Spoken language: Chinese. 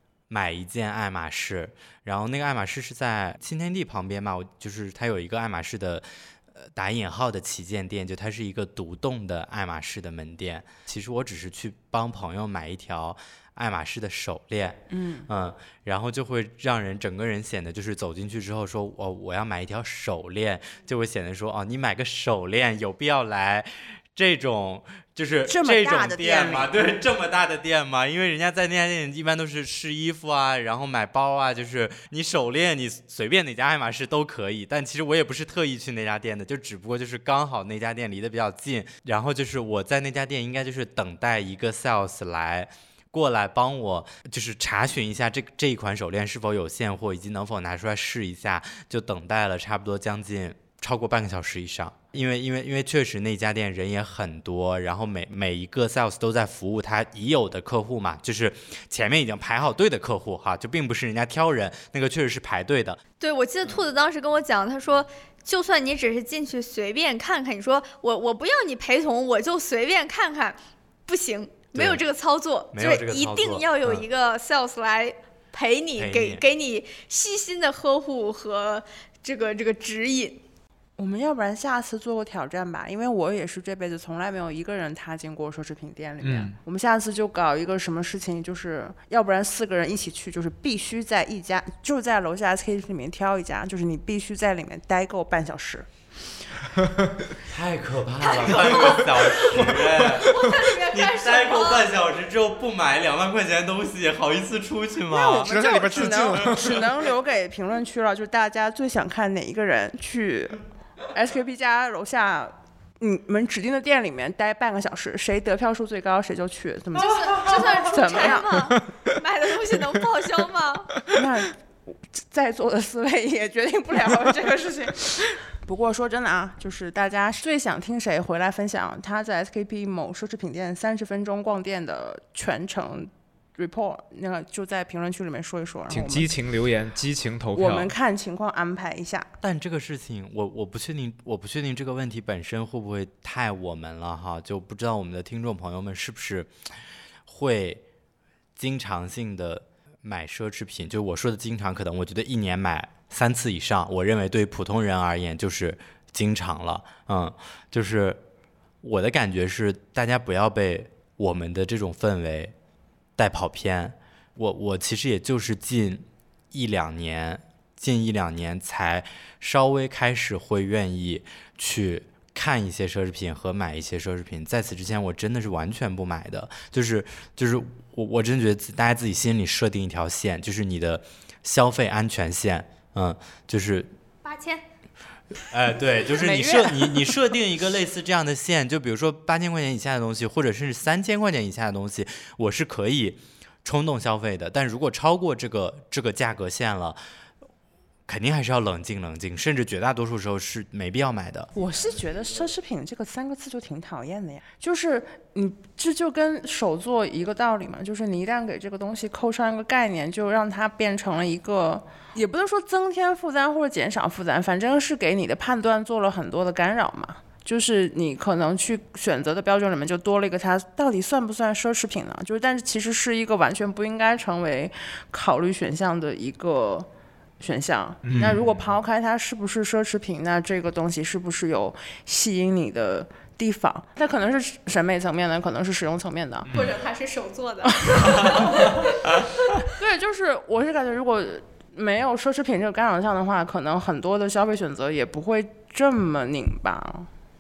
买一件爱马仕，然后那个爱马仕是在新天地旁边嘛，我就是它有一个爱马仕的。呃，打引号的旗舰店，就它是一个独栋的爱马仕的门店。其实我只是去帮朋友买一条爱马仕的手链，嗯嗯，然后就会让人整个人显得就是走进去之后说，我我要买一条手链，就会显得说，哦，你买个手链有必要来这种就是这种店吗？对，这么大的店吗？因为人家在那家店一般都是试衣服啊，然后买包啊，就是你手链你随便哪家爱马仕都可以。但其实我也不是特意去那家店的，就只不过就是刚好那家店离得比较近，然后就是我在那家店应该就是等待一个 sales 来。过来帮我，就是查询一下这这一款手链是否有现货，以及能否拿出来试一下，就等待了差不多将近超过半个小时以上。因为因为因为确实那家店人也很多，然后每每一个 sales 都在服务他已有的客户嘛，就是前面已经排好队的客户哈，就并不是人家挑人，那个确实是排队的。对，我记得兔子当时跟我讲，他说，就算你只是进去随便看看，你说我我不要你陪同，我就随便看看，不行，没有这个操作，就是一定要有嗯一个 sales 来陪你，陪给给你细心的呵护和这个这个指引。我们要不然下次做个挑战吧，因为我也是这辈子从来没有一个人踏进过奢侈品店里面。嗯我们下次就搞一个什么事情，就是要不然四个人一起去，就是必须在一家，就在楼下 SK 里面挑一家，就是你必须在里面待够半小时。太可怕了，半个小时哎！你干什待够么？半小时之后不买两万块钱的东西，好意思出去那我吗？只能在里边们就只自尽了能只能留给评论区了，就是大家最想看哪一个人去 SKP 家楼下你们指定的店里面待半个小时，谁得票数最高谁就去，怎么这算这算出怎么样吗？买的东西能报销吗？那在座的四位也决定不了这个事情。不过说真的啊，就是大家最想听谁回来分享他在 SKP 某奢侈品店三十分钟逛店的全程 report，那个就在评论区里面说一说，请激情留言，激情投票。我们看情况安排一下。但这个事情，我我不确定，我不确定这个问题本身会不会太我们了哈，就不知道我们的听众朋友们是不是会经常性的买奢侈品。就我说的经常，可能我觉得一年买三次以上，我认为对普通人而言就是经常了。嗯，就是我的感觉是，大家不要被我们的这种氛围带跑偏。我我其实也就是近一两年，近一两年才稍微开始会愿意去看一些奢侈品和买一些奢侈品。在此之前，我真的是完全不买的，就是就是我我真觉得大家自己心里设定一条线，就是你的消费安全线，嗯，就是八千，哎，对，就是你设你你设定一个类似这样的线，就比如说八千块钱以下的东西，或者甚至三千块钱以下的东西，我是可以冲动消费的。但如果超过这个这个价格线了，肯定还是要冷静冷静，甚至绝大多数时候是没必要买的。我是觉得奢侈品这个三个字就挺讨厌的呀，就是你这就跟手作一个道理嘛，就是你一旦给这个东西扣上一个概念，就让它变成了一个，也不能说增添负担或者减少负担，反正是给你的判断做了很多的干扰嘛。就是你可能去选择的标准里面就多了一个，它到底算不算奢侈品呢？就是但是其实是一个完全不应该成为考虑选项的一个选项。那如果抛开它是不是奢侈品，那这个东西是不是有吸引你的地方？那可能是审美层面的，可能是使用层面的。或者它是手做的，对，就是我是感觉，如果没有奢侈品这个干扰项的话，可能很多的消费选择也不会这么拧巴。